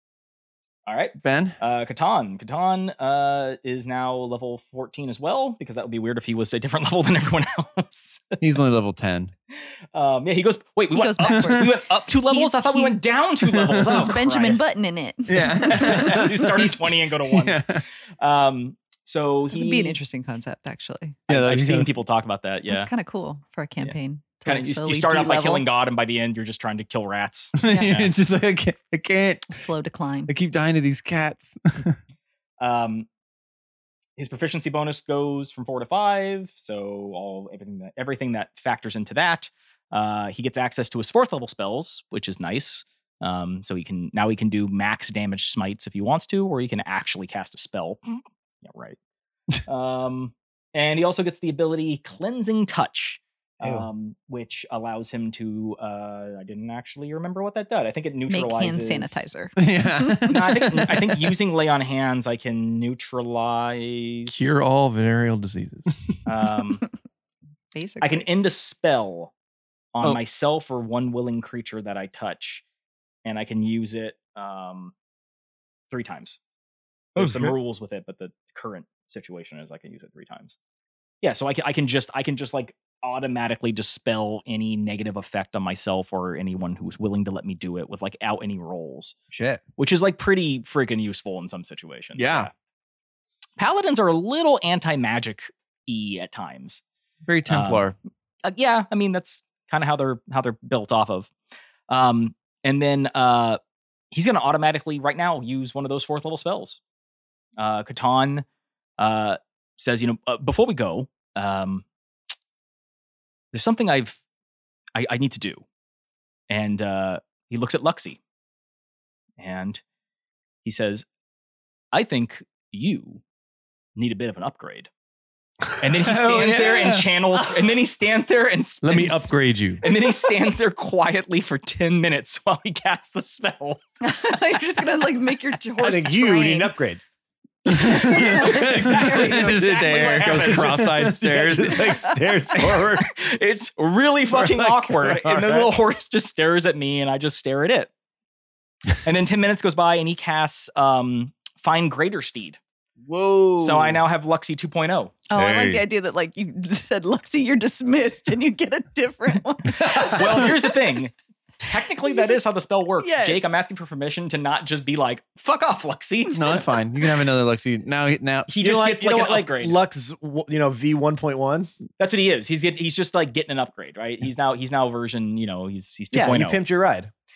All right. Ben. Uh, Catan. Catan uh, is now level 14 as well, because that would be weird if he was a different level than everyone else. He's only level 10. Um, yeah, he goes, wait, we, He went, goes up, backwards. we went up two levels? He's- I thought we he- went down two levels. Oh, It's Benjamin Christ. Button in it. Yeah. he started 20 and go to 1. Um, so It he. would be an interesting concept, actually. Yeah, Yeah, I've that'd be seen good. people talk about that. Yeah. It's kind of cool for a campaign. to, Kind like, of, you, you slowly start out by de-level, killing God, and by the end, you're just trying to kill rats. It's just like, I can't, I can't. Slow decline. I keep dying to these cats. Um, his proficiency bonus goes from four to five, so all everything that everything that factors into that. Uh, he gets access to his fourth level spells, which is nice. Um, so he can now he can do max damage smites if he wants to, or he can actually cast a spell. Mm. Yeah, right. um, and he also gets the ability cleansing touch. Ew. Um, which allows him to uh, I didn't actually remember what that did. I think it Make hand neutralizes sanitizer. yeah. no, I think I think using lay on hands, I can neutralize. Cure all venereal diseases. Um, Basically. I can end a spell on Oh. myself or one willing creature that I touch, and I can use it um, three times. There's Oh, some sure. rules with it, but the current situation is I can use it three times. Yeah, so I can I can just I can just like automatically dispel any negative effect on myself or anyone who's willing to let me do it with like out any rolls. Shit. which is like pretty freaking useful in some situations. Yeah. Paladins are a little anti magic y at times. Very Templar. Uh, yeah, I mean that's kind of how they're how they're built off of. Um and then uh he's going to automatically right now use one of those fourth level spells. Uh Catan uh says, you know, uh, before we go, um there's something I've I, I need to do. And uh he looks at Luxie and he says, I think you need a bit of an upgrade. And then he stands Hell there and yeah. channels, and then he stands there and Let me and s- upgrade you. And then he stands there quietly for 10 minutes while he casts the spell. You're just gonna like make your I horse. think you need train. an upgrade. Exactly. This That's is exactly there, what goes happens. cross-eyed stairs. Just like stares forward. It's really fucking like, awkward. "All And the right." little horse just stares at me and I just stare at it. And then 10 minutes goes by and he casts um, Find Greater Steed. Whoa. So I now have Luxie 2.0. Oh, I like Hey. the idea that like you said, Luxie, you're dismissed, and you get a different one. Well, here's the thing. Technically, that is how the spell works. Yes. Jake, I'm asking for permission to not just be like, fuck off, Luxie. No, that's fine. You can have another Luxie. Now, now He You know just what- gets you like know an what, upgrade. Lux, w- you know, V1.1. That's what he is. He's get- he's just like getting an upgrade, right? He's now he's now version, you know, he's he's 2.0. oh. Yeah, you pimped your ride.